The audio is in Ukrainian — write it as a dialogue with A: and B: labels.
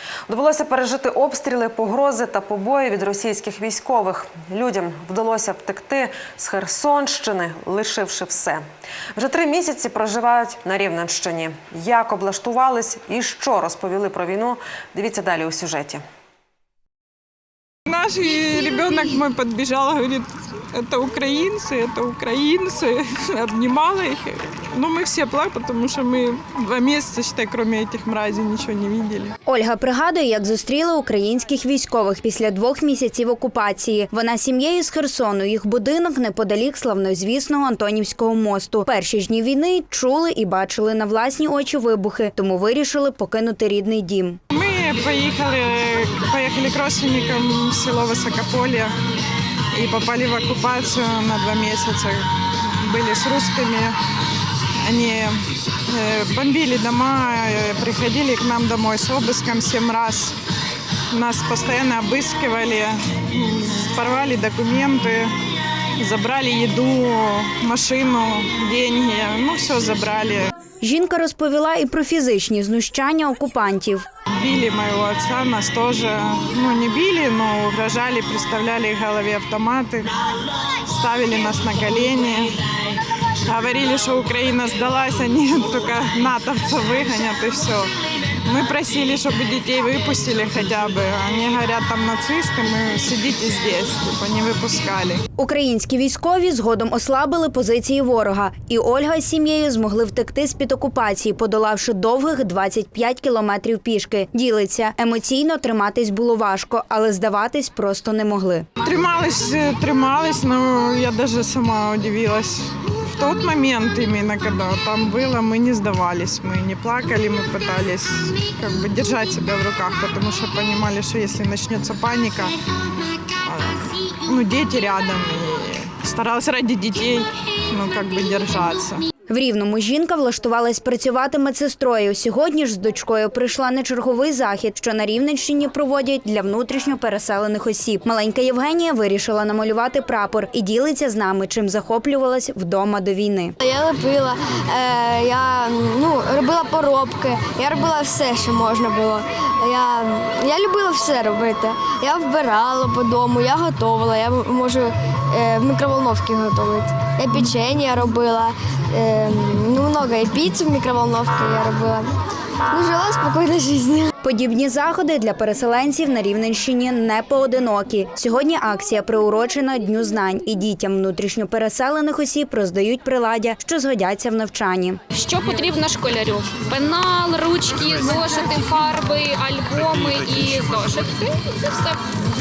A: Довелося пережити обстріли, погрози та побої від російських військових. Людям вдалося втекти з Херсонщини, лишивши все. Вже три місяці проживають на Рівненщині. Як облаштувались і що розповіли про війну? Дивіться далі у сюжеті
B: пляж, и ребенок мой подбежал, говорит, это украинцы, это украинцы. Обнимала их. Ну, ми всі плакали, тому що ми два місяці, ще крім цих мразів, нічого не бачили.
C: Ольга пригадує, як зустріла українських військових після двох місяців окупації. Вона сім'єю з Херсону. Їх будинок неподалік славнозвісного Антонівського мосту. Перші ж дні війни чули і бачили на власні очі вибухи, тому вирішили покинути рідний дім
B: мы поехали, поехали к родственникам в село Высокополье и попали в оккупацию на два месяца. Были с русскими, они е, бомбили дома, е, приходили к нам домой с обыском семь раз. Нас постоянно обыскивали, порвали документы, забрали еду, машину, деньги, ну все забрали.
C: Жінка розповіла і про фізичні знущання окупантів.
B: Били моего отца, нас тоже, ну не били, но угрожали, представляли к голове автоматы, ставили нас на колени, говорили, что Украина сдалась, они только натовцев выгонят и все. Мы просили, чтобы детей выпустили хотя бы. Они говорят, там нацисты, мы сидите здесь, типа не выпускали.
C: Українські військові згодом ослабили позиції ворога, і Ольга з сім'єю змогли втекти з під окупації, подолавши довгих 25 кілометрів пішки. Ділиться емоційно триматись було важко, але здаватись просто не могли.
B: Тримались, тримались, ну я навіть сама удивилась в тот момент именно, когда там было, мы не сдавались, мы не плакали, мы пытались как бы держать себя в руках, потому что понимали, что если начнется паника, ну дети рядом, и старалась ради детей, ну как бы держаться.
C: В рівному жінка влаштувалась працювати медсестрою. Сьогодні ж з дочкою прийшла на черговий захід, що на Рівненщині проводять для внутрішньо переселених осіб. Маленька Євгенія вирішила намалювати прапор і ділиться з нами, чим захоплювалась вдома до війни.
D: Я лепила, е, я ну, робила поробки, я робила все, що можна було. Я, я любила все робити. Я вбирала по дому, я готувала, я можу в мікроволновці готувати. Я печення робила, ну много, і піцу в мікроволновці я робила. Ну, жила спокійно життя.
C: Подібні заходи для переселенців на Рівненщині не поодинокі. Сьогодні акція приурочена Дню знань і дітям внутрішньо переселених осіб роздають приладдя, що згодяться в навчанні.
E: Що потрібно школярю? Пенал, ручки, зошити, фарби, альбоми і зошитки. Це все